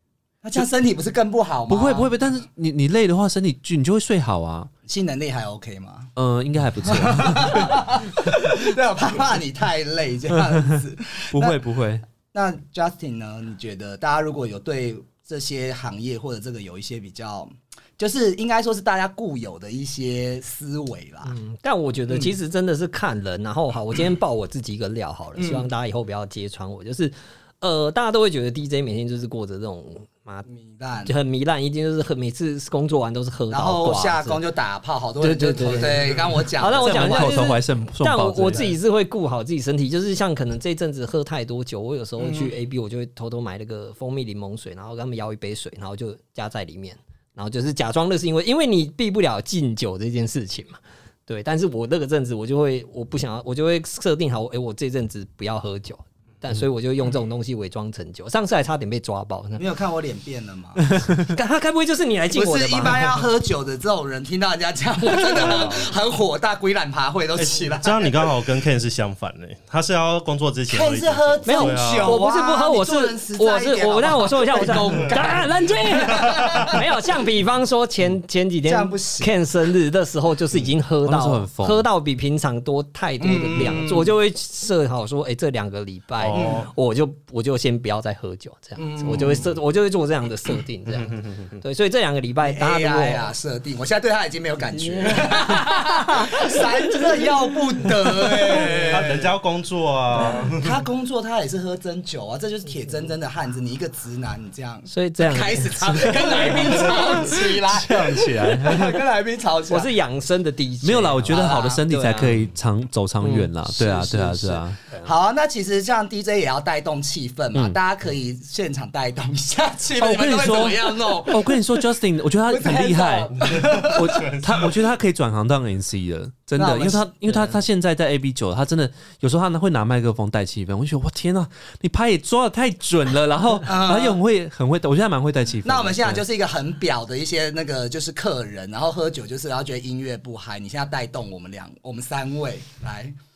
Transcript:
那那这样身体不是更不好吗？欸不会不会，不，会，但是你你累的话，身体就你就会睡好啊。性能力还 OK 吗？ 嗯，应该还不错，对，啊我怕怕你太累这样子。不会不会。那 Justin 呢？你觉得大家如果有对这些行业或者这个有一些比较，就是应该说是大家固有的一些思维啦。嗯，但我觉得其实真的是看人。然后好，我今天爆我自己一个料嗯好了，希望大家以后不要揭穿我。就是呃，大家都会觉得 DJ 每天就是过着这种妈米烂就，很糜烂，一定就是很每次工作完都是喝然到后挂下这样工就打炮，好多人就对对投对对，刚刚我讲的，好那我在讲门一下口就是投怀送送但报我之类我的自己是会顾好自己身体，就是像可能这阵子喝太多酒，我有时候去嗯 A B 我就会偷偷买那个蜂蜜柠檬水，然后跟他们摇一杯水，然后就加在里面，然后就是假装那是因为因为你避不了禁酒这件事情嘛，对。但是我那个阵子我就会我不想要，我就会设定好，哎、我这阵子不要喝酒，但所以我就用这种东西伪装成酒。上次还差点被抓包，你有看我脸变了吗？ 干他该不会就是你来禁不我是的一般吧？要喝酒的这种人，听到人家讲，我真的 很很火大，鬼懒爬会都起来。哎这样你刚好跟 Ken 是相反呢、他是要工作之前看一是点喝没有这种酒啊，我不是不喝，你我是做人实在我一是点好我，不让好我说一下，我是 公干啊冷静。没有，像比方说前前几天这样不行 Ken 生日的时候，就是已经喝我那时候到很疯喝到比平常多太多的量，嗯我就会设好说，哎，这两个礼拜哦我就我就先不要再喝酒，这样子，嗯我就会设，我就会做这样的设定，这样子。对，所以这两个礼拜大家如 AI 啊果设定，我现在对他已经没有感觉，三真的要不得哎、他人家要工作 啊，他工作他也是喝真酒啊，这就是铁铮铮的汉子。你一个直男，你这样所以这样 开始吵，跟来宾吵起来，呛起来。跟来宾吵起来。我是养生的 DJ，没有啦，我觉得好的身体对啊嗯才可以长走长远啦。对啊，是对啊，是对啊。好、啊，那其实像 DJ 也要带动气氛嘛，嗯大家可以现场带动一下气氛。哦我跟你你们都说会怎么样弄？哦，我跟你说，Justin，我觉得他很厉害不。我他，我觉得他可以转行当 MC 了，真那我的，们因为他，因为他，他现在在 AB 九，他真的有时候他会拿麦克风带气氛，我就觉得哇天啊，你拍也抓的太准了，然后然后又很会很会，我觉得他蛮会带气氛嗯的。那我们现在就是是一个很表的一些那个就是客人，然后喝酒就是然后觉得音乐不嗨，你现在带动我们两我们三位 来。